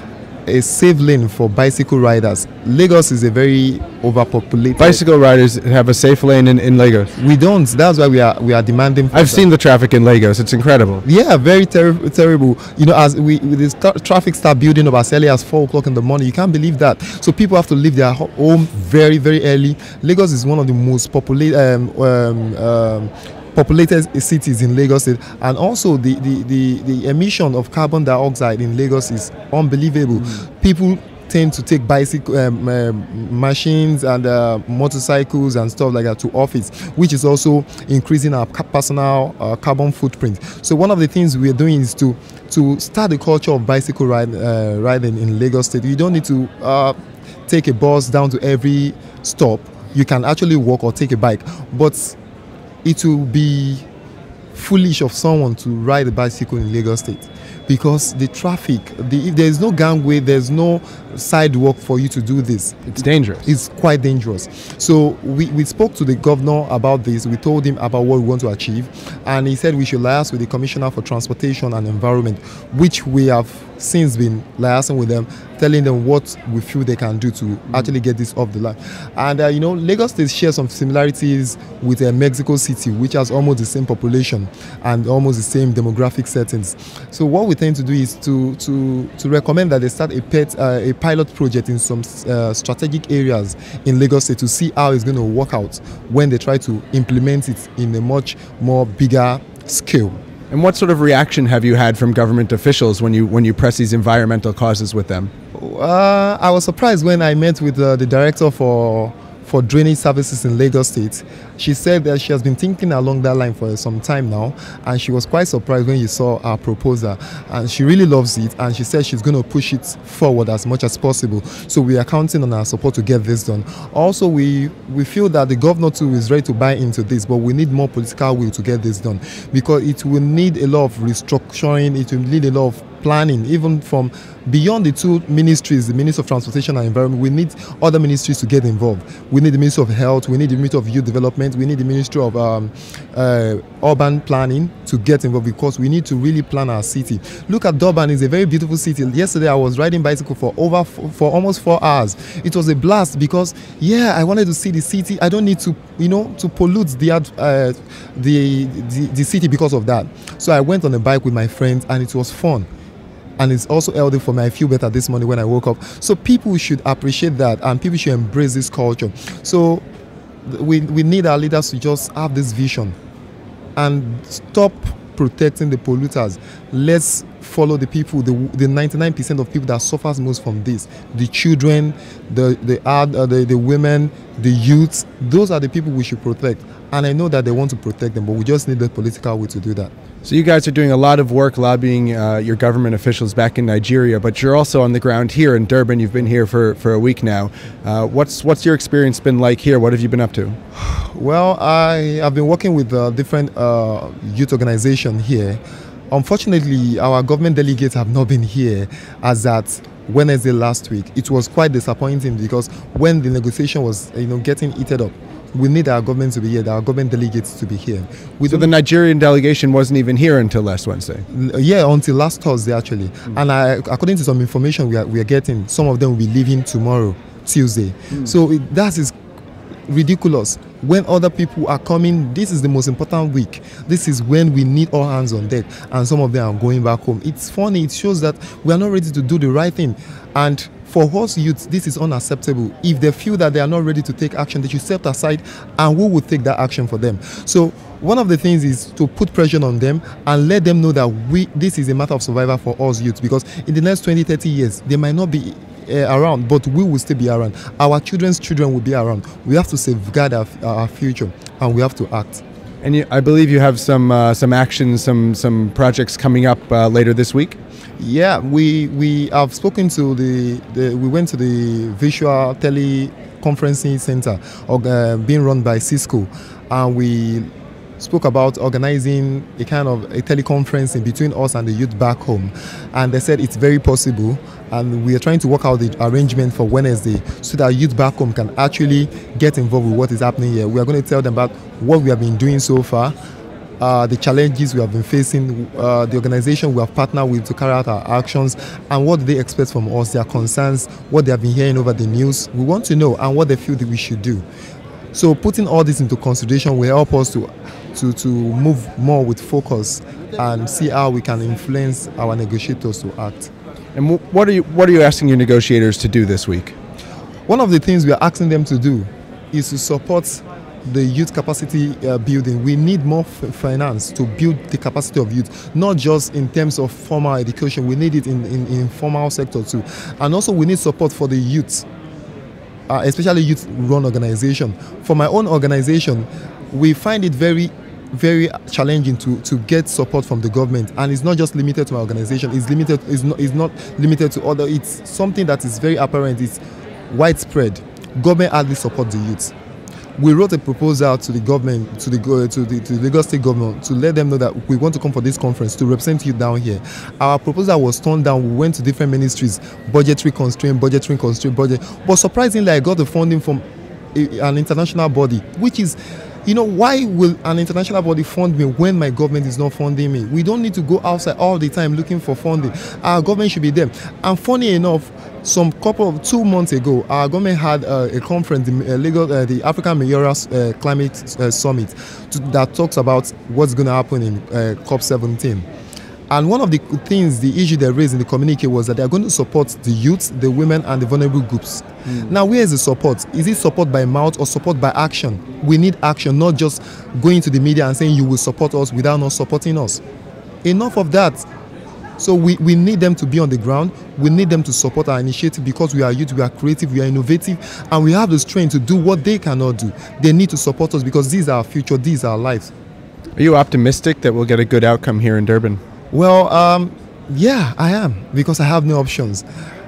a safe lane for bicycle riders. Lagos is a very overpopulated. Bicycle riders have a safe lane in, in Lagos. We don't. That's why we are we are demanding. I've seen the traffic in Lagos. It's incredible. Yeah, very ter- terrible. You know, as we the st- traffic start building up as early as four o'clock in the morning, you can't believe that. So people have to leave their home very very early. Lagos is one of the most populated. Um, um, um, populated cities in Lagos State, and also the, the, the, the, emission of carbon dioxide in Lagos is unbelievable. Mm. People tend to take bicycle um, uh, machines and uh, motorcycles and stuff like that to office, which is also increasing our personal uh, carbon footprint. So one of the things we are doing is to to start the culture of bicycle ride, uh, riding in Lagos State. You don't need to uh, take a bus down to every stop. You can actually walk or take a bike, but it will be foolish of someone to ride a bicycle in Lagos State because the traffic, the, if there is no gangway, there's no sidewalk for you to do this. It's dangerous. It's quite dangerous. So we, we spoke to the governor about this. We told him about what we want to achieve, and he said we should liaise with the Commissioner for Transportation and Environment, which we have since been liaising with them, telling them what we feel they can do to mm-hmm. actually get this off the line. And uh, you know, Lagos State shares some similarities with uh, Mexico City, which has almost the same population and almost the same demographic settings. So what we tend to do is to to to recommend that they start a pet uh, a pilot project in some uh, strategic areas in Lagos State to see how it's going to work out when they try to implement it in a much more bigger scale. And what sort of reaction have you had from government officials when you when you press these environmental causes with them? Uh, I was surprised when I met with uh, the director for for drainage services in Lagos State. She said that she has been thinking along that line for some time now, and she was quite surprised when she saw our proposal. And she really loves it, and she said she's going to push it forward as much as possible. So we are counting on our support to get this done. Also, we we feel that the governor too is ready to buy into this, but we need more political will to get this done because it will need a lot of restructuring. It will need a lot of planning, even from beyond the two ministries, the Ministry of Transportation and Environment, we need other ministries to get involved. We need the Ministry of Health, we need the Ministry of Youth Development, we need the Ministry of um, uh, Urban Planning to get involved because we need to really plan our city. Look at Durban; it's a very beautiful city. Yesterday I was riding bicycle for over for almost four hours. It was a blast because yeah, I wanted to see the city. I don't need to you know to pollute the uh, the, the the city because of that. So I went on a bike with my friends and it was fun and it's also healthy for me. I feel better this morning when I woke up. So people should appreciate that and people should embrace this culture. So we, we need our leaders to just have this vision and stop protecting the polluters. Let's follow the people, the, the 99% of people that suffers most from this. The children, the the, uh, the the women, the youths. Those are the people we should protect. And I know that they want to protect them, but we just need the political will to do that. So you guys are doing a lot of work lobbying uh, your government officials back in Nigeria, but you're also on the ground here in Durban. You've been here for, for a week now. Uh, what's what's your experience been like here? What have you been up to? Well, I have been working with uh, different uh, youth organizations here. Unfortunately, our government delegates have not been here as at Wednesday last week. It was quite disappointing because when the negotiation was you know getting heated up, we need our government to be here, our government delegates to be here. We so the Nigerian delegation wasn't even here until last Wednesday? Yeah, until last Thursday actually. Mm. And I, according to some information we are, we are getting, some of them will be leaving tomorrow, Tuesday. Mm. So it, that is ridiculous. When other people are coming, this is the most important week. This is when we need all hands on deck, and some of them are going back home. It's funny, it shows that we are not ready to do the right thing. And for us youths, this is unacceptable. If they feel that they are not ready to take action, they should step aside and we will take that action for them. So one of the things is to put pressure on them and let them know that we this is a matter of survival for us youth because in the next 20 30 years they might not be uh, around but we will still be around our children's children will be around we have to safeguard our, our future and we have to act and you, I believe you have some uh, some actions, some some projects coming up uh, later this week. Yeah, we we have spoken to the, the we went to the visual teleconferencing center uh, being run by Cisco, and we spoke about organizing a kind of a teleconferencing between us and the youth back home. And they said it's very possible. And we are trying to work out the arrangement for Wednesday so that youth back home can actually get involved with what is happening here. We are going to tell them about what we have been doing so far. Uh, the challenges we have been facing, uh, the organization we have partnered with to carry out our actions, and what they expect from us, their concerns, what they have been hearing over the news. We want to know and what they feel that we should do. So putting all this into consideration will help us to to, to move more with focus and see how we can influence our negotiators to act. And what are you what are you asking your negotiators to do this week? One of the things we are asking them to do is to support the youth capacity uh, building. We need more finance to build the capacity of youth, not just in terms of formal education. We need it in, in, in informal sector too, and also we need support for the youth, uh, especially youth-run organization. For my own organization, we find it very very challenging to, to get support from the government. And it's not just limited to my organization. It's limited it's not, it's not limited to other. It's something that is very apparent. It's widespread. Government hardly support the youth we wrote a proposal to the government to the to the to the Lagos state government to let them know that we want to come for this conference to represent you down here our proposal was turned down we went to different ministries budgetary constraint budgetary constraint budget but surprisingly i got the funding from a, an international body which is you know, why will an international body fund me when my government is not funding me? We don't need to go outside all the time looking for funding. Our government should be there. And funny enough, some couple of two months ago, our government had uh, a conference, the, uh, Lagos, uh, the African Mayoral uh, Climate uh, Summit, to, that talks about what's going to happen in uh, COP17. And one of the things, the issue they raised in the communique was that they are going to support the youth, the women, and the vulnerable groups. Mm. Now, where is the support? Is it support by mouth or support by action? We need action, not just going to the media and saying you will support us without not supporting us. Enough of that. So we, we need them to be on the ground. We need them to support our initiative because we are youth, we are creative, we are innovative, and we have the strength to do what they cannot do. They need to support us because these are our future, these are our lives. Are you optimistic that we'll get a good outcome here in Durban? Well, um, yeah, I am because I have no options.